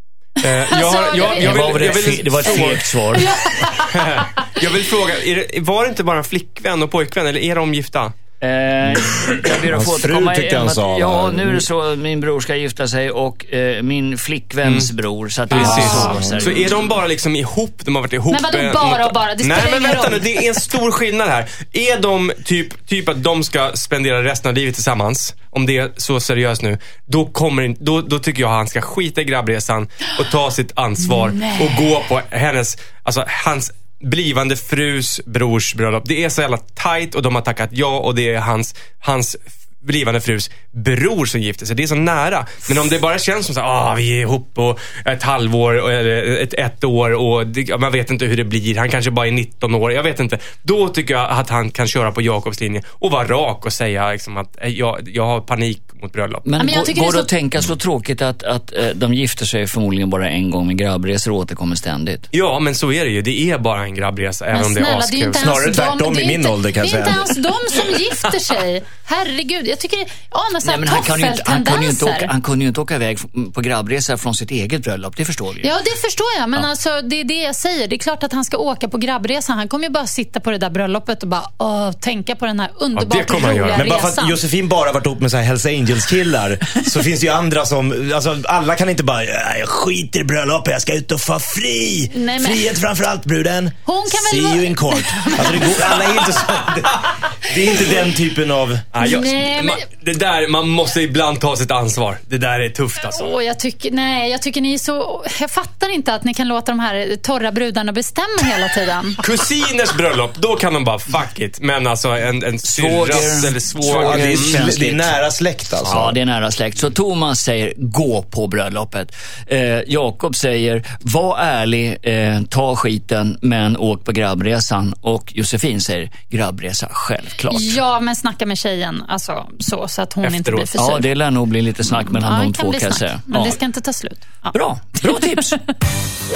Det var, ett, fe- vill, det var ett fegt svar. jag vill fråga, är det, var det inte bara en flickvän och pojkvän eller är de gifta? Eh, jag ber att få Hans fru återkomma. tyckte han sa, Ja, nu är det så. Min bror ska gifta sig och eh, min flickväns bror. Så att det är Precis. så, så, Så är de bara liksom ihop? De har varit ihop? Men vadå bara och bara? Det Nej spelar men ingen vänta roll. nu, det är en stor skillnad här. Är de typ, typ att de ska spendera resten av livet tillsammans, om det är så seriöst nu, då, kommer, då, då tycker jag han ska skita i grabbresan och ta sitt ansvar och gå på hennes, alltså hans blivande frus brors bröllop. Det är så jävla tight och de har tackat ja och det är hans, hans blivande frus bror som gifter sig. Det är så nära. Men om det bara känns som här, ah, vi är ihop och ett halvår eller ett, ett år och det, man vet inte hur det blir. Han kanske bara är 19 år. Jag vet inte. Då tycker jag att han kan köra på Jakobs linje och vara rak och säga liksom att eh, jag, jag har panik mot bröllop. Men, men jag går, tycker går det att tänka så tråkigt att, att eh, de gifter sig förmodligen bara en gång med grabbresor och återkommer ständigt? Ja, men så är det ju. Det är bara en grabbresa, även Men om det är snälla, det är ju askul. inte Snarare tvärtom i min inte, ålder, kan jag Det är inte säga. ens de som gifter sig. Herregud, jag tycker det anar så Nej, här men han, kan ju inte, han, kunde ju inte åka, toffeltendenser. han kunde ju inte åka iväg på grabbresa från sitt eget bröllop, det förstår vi. Ja, det förstår jag. Men alltså, det är det jag säger. Det är klart att han ska åka på grabbresan. Han kommer ju bara sitta på det där bröllopet och bara åh, tänka på den här underbart det kommer han göra. Men bara för att Josefin bara varit ihop med så här Hells Angels-killar så finns det ju andra som, alltså alla kan inte bara, "Ja, jag skiter i bröllopet, jag ska ut och få fri. Nej, men- Frihet framför allt bruden. Hon kan See väl vara- you in court. Alltså det går, alla är inte så, det, det är inte den typen av, Ja, jag, Nej, men- man, det där, man måste ibland ta sitt ansvar. Det där är tufft alltså. Åh, jag tycker, nej, jag tycker ni är så... Jag fattar inte att ni kan låta de här torra brudarna bestämma hela tiden. Kusiners bröllop, då kan de bara fuck it. Men alltså en, en syrras eller Svåger. det, är, det är nära släkt alltså. Ja, det är nära släkt. Så Thomas säger gå på bröllopet. Eh, Jakob säger var ärlig, eh, ta skiten, men åk på grabbresan. Och Josefin säger grabbresa, självklart. Ja, men snacka med tjejen alltså, så, så att hon inte Efteråt. blir för sur. Ja, det lär nog bli lite snack mellan Ja, de två kan jag säga. Men Ja. det ska inte ta slut. Ja. Bra, bra tips.